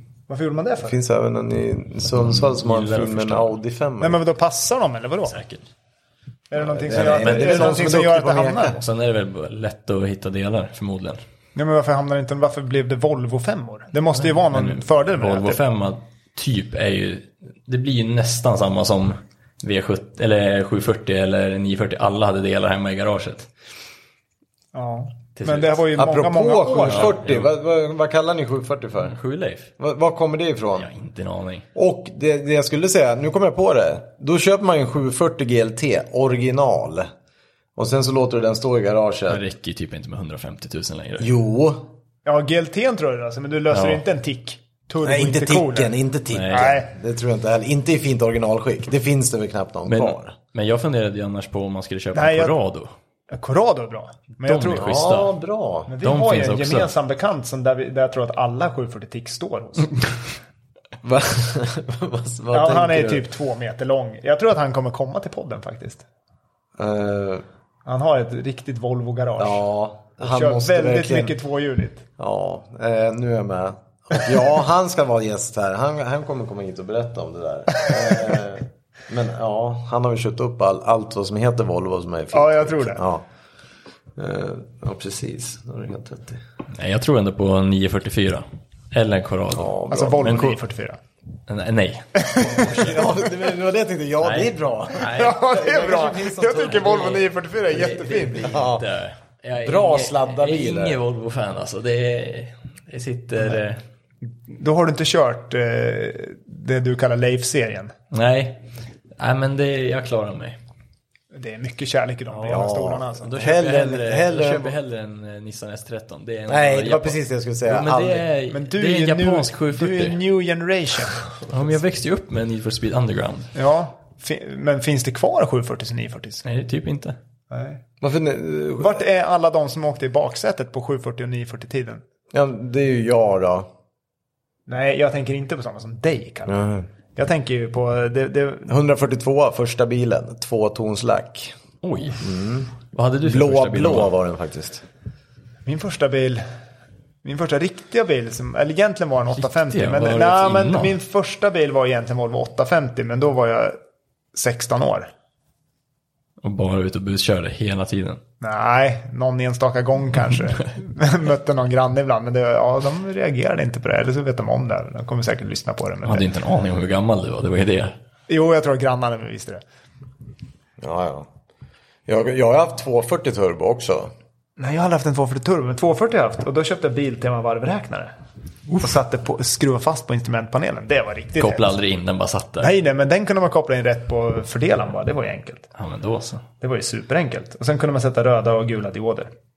Varför gjorde man det för? Det finns även en i Sundsvall som har en Gillar att film med en förstå. Audi 5. Nej, men då passar de eller vadå? säkert. Är det någonting som nej, gör att- men det är är det väl någon någonting som som är gör att det duktig på att hamnar? meka. Och sen är det väl bara lätt att hitta delar förmodligen. Nej, men varför hamnar inte varför blev det Volvo 5 år? Det måste ju vara någon fördel med Volvo det. 5 typ är ju, det blir ju nästan samma som V70, eller 740 eller 940. Alla hade delar hemma i garaget. Ja. Till Men slut. det var ju många, Apropå många år. 740, vad, vad, vad kallar ni 740 Mm. för? Sjuleif? Vad, vad kommer det ifrån? Jag har inte en aning. Och det, det jag skulle säga, nu kommer jag på det. Då köper man ju en 740 GLT, original. Och sen så låter du den stå i Det garaget. räcker ju typ inte med 150 000 längre. Jo. Ja, GLT'n tror jag det alltså, men du löser Ja. inte en tick. Turbo Nej, inte intercooler. ticken, inte ticken. Nej. Det tror jag inte heller. Inte i fint originalskick. Det finns det väl knappt någon Men, kvar. men jag funderade ju annars på om man skulle köpa Nej, en jag- Corrado. Ja, Corrado är bra. Men jag De tror... är schyssta. Ja, bra. Men vi De har ju finns en också. gemensam bekant som där, vi, där jag tror att alla 740 tick står hos. Va? vad, vad Ja, han tänker är ju du? typ två meter lång. Jag tror att han kommer komma till podden faktiskt. Eh, Han har ett riktigt Volvo-garage. ja, han Kör måste väldigt verkligen... mycket tvåhjuligt. Ja, eh, nu är jag med. Och ja, han ska vara gäst här. Han, han kommer komma hit och berätta om det där. Eh, men ja, han har ju köpt upp all, allt vad som heter Volvo som är fint. Ja, jag tror det. Ja, eh, ja precis. Då har du helt rätt i. Nej, jag tror ändå på en 944. Eller en Corrado. Ja, Alltså bra. Volvo Men cool. 944. Nej, Nej. Ja, det var- det var det jag tänkte. Ja, det är bra. Ja, det är bra. kanske finns något Jag tycker tungt. Volvo 944 är jättefin. Ja. Det- jag är Bra ingen- sladdarbil. Jag är ingen Volvo-fan alltså. Det är... Det sitter... eh, Då har du inte kört eh, det du kallar Leif-serien. Nej. Nej, men det, jag klarar mig. Det är mycket kärlek i de breda stolarna alltså. Då köper jag Hellre än- hellre, hellre då än- köper jag hellre en eh, Nissan S13. Det är en Nej, det var Japan- precis det jag skulle säga. Jo, men det Aldrig. är, Men du det är en är ju japansk new, du är 740. new generation. Ja, men jag växte ju upp med Need for Speed Underground. Ja, fi- men finns det kvar 740 och 940? Nej, typ inte. Nej. Varför, Vart är alla de som åkte i baksätet på 740 och 940 tiden? ja, det är ju jag då. Nej, jag tänker inte på sådana som dig Kalle. Mhm. Jag tänker ju på, det, det, 142 första bilen, tvåtonslack. Oj. Vad hade du för Mm. Blå, första bil? blå var den faktiskt. min första bil, min första riktiga bil, som, eller egentligen var en 850. Riktiga? Vad men, har du nej, haft men innan? min första bil var egentligen Volvo 850, men då var jag 16 år. Och bara ut och buskörde hela tiden. Nej, någon enstaka gång kanske. Mötte någon granne ibland, men det, ja, de reagerade inte på det. Eller så vet de om det. De kommer säkert lyssna på det. Jag Men hade det inte en aning om hur gammal du var, det var ju det. jo, jag tror att grannarna visste det. Ja, ja. Jag, jag har haft 240 turbo också. Nej, jag hade haft en 240 Turbo, men 240 har jag haft. Och då köpte jag Biltema varvräknare. Och satte på, skruvade fast på instrumentpanelen. Det var riktigt Kopplade hemskt. aldrig in, den bara satt där. Nej, nej, men den kunde man koppla in rätt på fördelaren bara. Det var ju enkelt. Ja, men då så. Det var ju superenkelt. Och sen kunde man sätta röda och gula dioder.